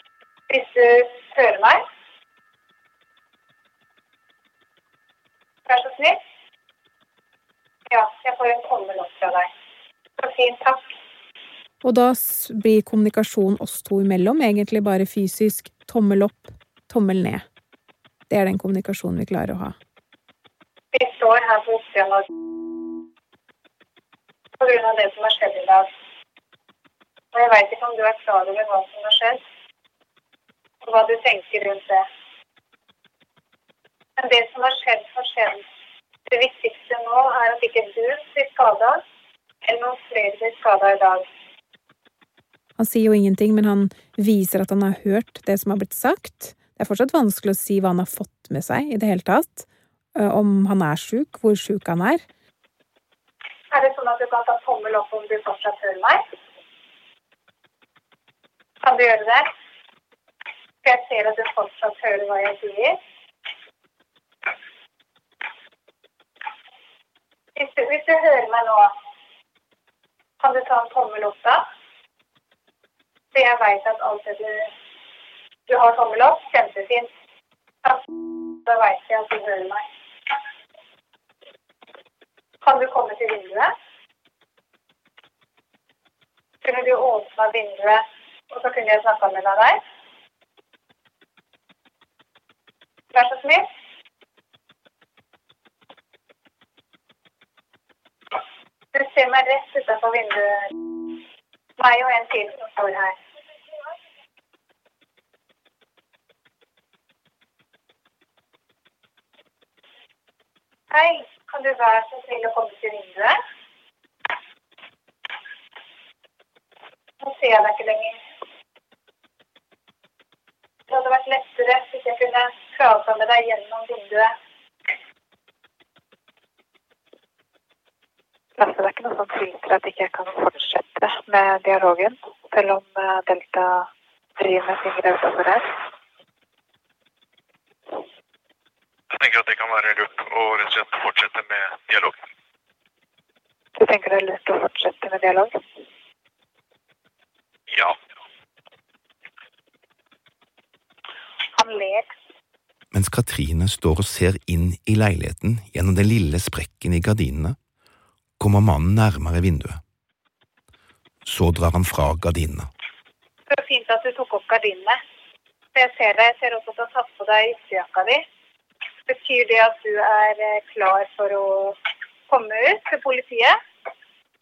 hvis du hører meg? Vær så snill. Ja, jeg får en tommel opp fra deg. Så fint, takk. Og da blir kommunikasjon oss to imellom egentlig bare fysisk tommel opp, tommel ned. Det er den kommunikasjonen vi klarer å ha. Vi står her på grunn av det som har skjedd i dag. Og jeg veit ikke om du er klar over hva som har skjedd, og hva du tenker rundt det. Men det som har skjedd, har skjedd. Det viktigste nå er at ikke du blir skada, eller noen flere blir skada i dag. Han sier jo ingenting, men han viser at han har hørt det som har blitt sagt. Det er fortsatt vanskelig å si hva han har fått med seg i det hele tatt. Eh, Om han er sjuk, hvor sjuk han er. Er det sånn at du kan ta tommel opp om du fortsatt hører meg? Kan du gjøre det? For jeg ser at du fortsatt hører hva jeg sier. Hvis du, hvis du hører meg nå, kan du ta en tommel opp da? For jeg veit at alt det du Du har tommel opp, kjempefint. Da veit jeg at du hører meg. Kan du komme til vinduet? Kunne du åpna vinduet, og så kunne jeg snakka med deg? Vær så snill. Du ser meg rett utenfor vinduet. Meg og en til som står her. Hei, kan du være så snill å komme til vinduet? Nå ser jeg deg ikke lenger. Det hadde vært lettere hvis jeg kunne prate med deg gjennom vinduet. Det er ikke noe som tilsier at ikke jeg kan fortsette med dialogen, selv om eh, Delta driver med ting utenfor her. Jeg tenker at det kan være lurt å rett og slett fortsette med dialog. Du tenker det er lurt å fortsette med dialog? Ja. Han ler. Mens Katrine står og ser inn i leiligheten gjennom den lille sprekken i gardinene, kommer mannen nærmere vinduet. Så drar han fra gardinene. Det var fint at du tok opp gardinene. For jeg ser deg. Jeg ser også at du har tatt på deg ytterjakka di. Betyr det at du er eh, klar for å komme ut til politiet?